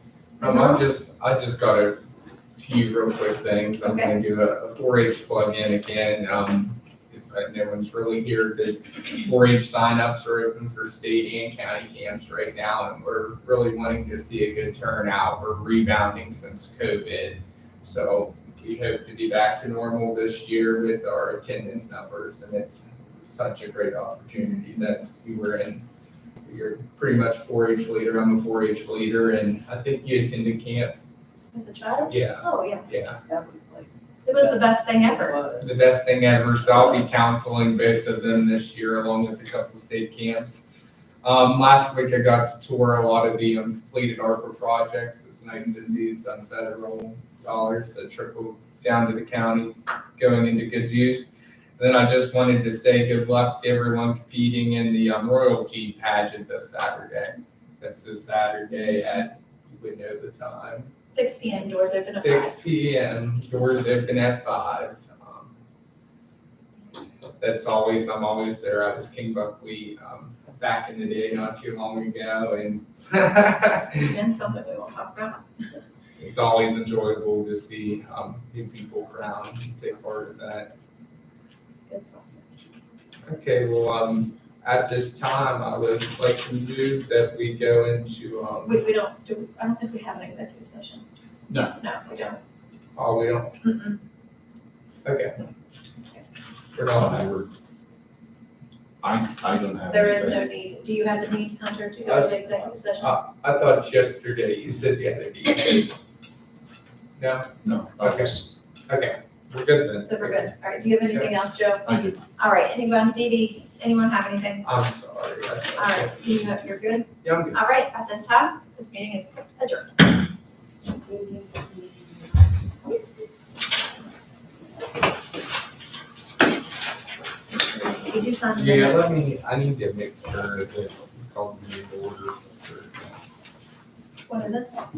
Um, I'm just, I just got a few real quick things. I'm gonna do a four H plug-in again. Um, if uh, no one's really here, the four H signups are open for state and county camps right now, and we're really wanting to see a good turnout. We're rebounding since COVID. So we hope to be back to normal this year with our attendance numbers, and it's such a great opportunity. That's, you were in you're pretty much a 4-H leader. I'm a 4-H leader, and I think you attended camp. As a child? Yeah, Oh, yeah. yeah, That was like. It was the best thing ever. was. the best thing ever. So I'll be counseling both of them this year, along with a couple state camps. Um, last week I got to tour a lot of the um, completed ARPA projects. It's nice to see some federal dollars that trickle down to the county going into good use. And then I just wanted to say good luck to everyone competing in the um, royalty pageant this Saturday. That's this Saturday at, you would know the time. Six P M, doors open at five. Six P M, doors open at five. Um, That's always, I'm always there, I was King Buckwheat, um, back in the day, not too long ago, and And something we won't talk about. it's always enjoyable to see, um, new people around and take part in that. Good process. Okay, well, um, at this time, I would like to move that we go into, um, We, we don't, do, I don't think we have an executive session. No. No, we don't. oh, we don't, Mm-mm. okay. We're not, I would- I, I don't have. There is anything. no need. Do you have the need, Hunter, to go to executive session? I thought yesterday, you said the other day. No? No, I Okay. was, Okay, we're good then. So we're good. All right, do you have anything else, Joe? I do. All right, anyone, Dee Dee, anyone have anything? I'm sorry. that's- All right, you, you're good? Yeah, I'm good. All right, at this time, this meeting is adjourned. Did you sign the Yeah, let minutes? me, I need to make sure that we called the order for What is it?